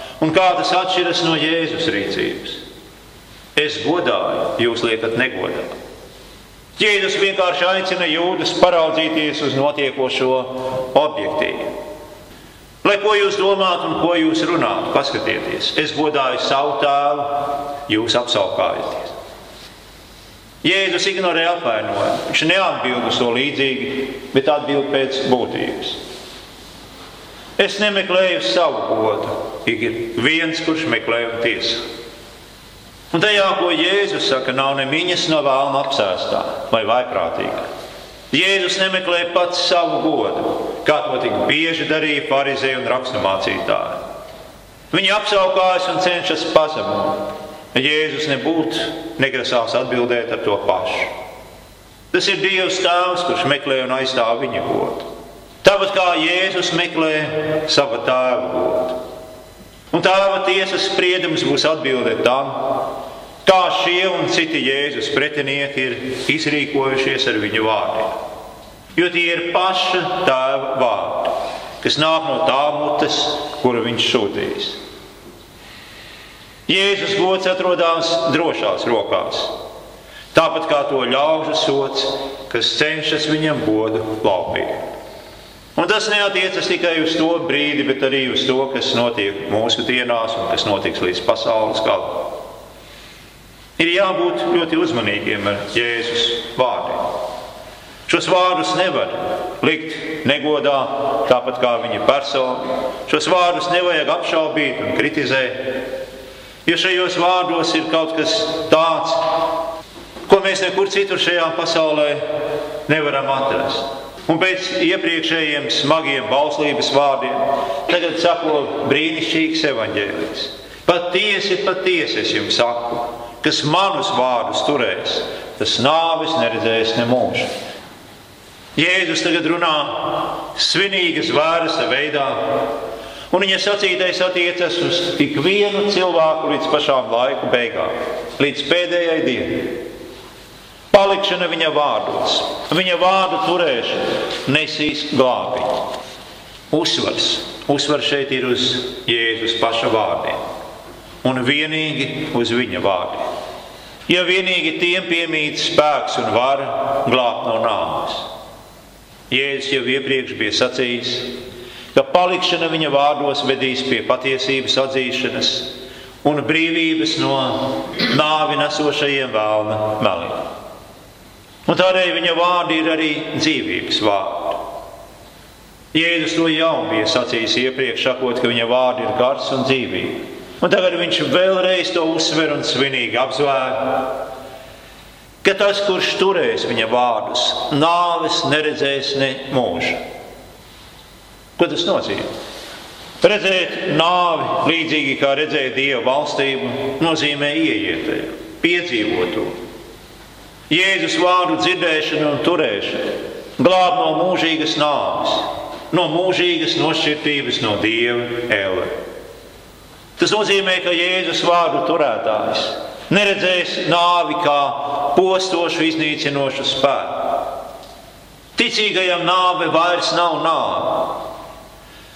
un kā tas atšķiras no Jēzus rīcības. Es godāju, jūs liekat negodā. Jēzus vienkārši aicina jūdus paraudzīties uz notiekošo objektīvu. Lai ko jūs domājat un ko jūs runājat, paskatieties, es godāju savu tēvu, jūs apskaukājaties. Jēzus ignorē apvainojumu. Viņš neatbild uz to līdzīgi, bet atbild pēc būtības. Es nemeklēju savu godu, ir viens, kurš meklē un tiesa. Un tajā, ko Jēzus saka, nav nemiņas no vēlna apsēstā vai vaiprātīgā. Jēzus nemeklē pats savu godu, kā to tik bieži darīja farizēji un raksturmācītāji. Viņi apsaukājas un cenšas pazemot. Jēzus nebūtu negrasās atbildēt ar to pašu. Tas ir Dievs Tēvs, kurš meklē un aizstāv viņa godu. Tāpat kā Jēzus meklē sava tēva godu. Un tēva tiesas spriedums būs atbilde tam, kā šie un citi Jēzus pretinieki ir izrīkojušies ar viņu vārdiem. Jo tie ir paša tēva vārdi, kas nāk no tā mutes, kuru viņš sūtīs. Jēzus gods atrodas drošās rokās, tāpat kā to ļaužu sots, kas cenšas viņam godu laupīt. Un tas neatiecas tikai uz to brīdi, bet arī uz to, kas notiek mūsu dienās un kas notiks līdz pasaules galam. Ir jābūt ļoti uzmanīgiem ar Jēzus vārdiem. Šos vārdus nevar likt negodā, tāpat kā viņa persona. Šos vārdus nevajag apšaubīt un kritizēt, jo šajos vārdos ir kaut kas tāds, ko mēs nekur citur šajā pasaulē nevaram atrast. Un pēc iepriekšējiem smagiem bauslības vārdiem tagad sako brīnišķīgs evaņģēlijs. Patiesi, patiesi es jums saku, kas manus vārdus turēs, tas nāvis neredzēs ne mūžu. Jēzus tagad runā svinīgas vārdas veidā, un viņa sacītais attiecas uz ikvienu cilvēku līdz pašām laiku beigām, līdz pēdējai dienai. Palikšana viņa vārdos, viņa vārdu turēšana nesīs glābiņu. Uzsvars, uzsvars šeit ir uz Jēzus paša vārdiem un vienīgi uz viņa vārdiem. Ja vienīgi tiem piemīt spēks un vara glābt no nāves. Jēzus jau iepriekš bija sacījis, ka palikšana viņa vārdos vedīs pie patiesības atzīšanas un brīvības no nāvi nesošajiem vēlna meliem. Un tādēļ viņa vārdi ir arī dzīvības vārdi. Jēzus to jau bija sacījis iepriekš, sakot, ka viņa vārdi ir gars un dzīvība. Un tagad viņš vēlreiz to uzsver un svinīgi apzvēr, ka tas, kurš turēs viņa vārdus, nāves neredzēs ne mūžu. Ko tas nozīmē? Redzēt nāvi līdzīgi kā redzēt dievu valstību, nozīmē ieiet tajā, piedzīvot to. Jēzus vārdu dzirdēšana un turēšana glāb no mūžīgas nāves, no mūžīgas nošķirtības no Dieva ēle. Tas nozīmē, ka Jēzus vārdu turētājs neredzēs nāvi kā postošu, iznīcinošu spēku. Ticīgajam nāve vairs nav nāve,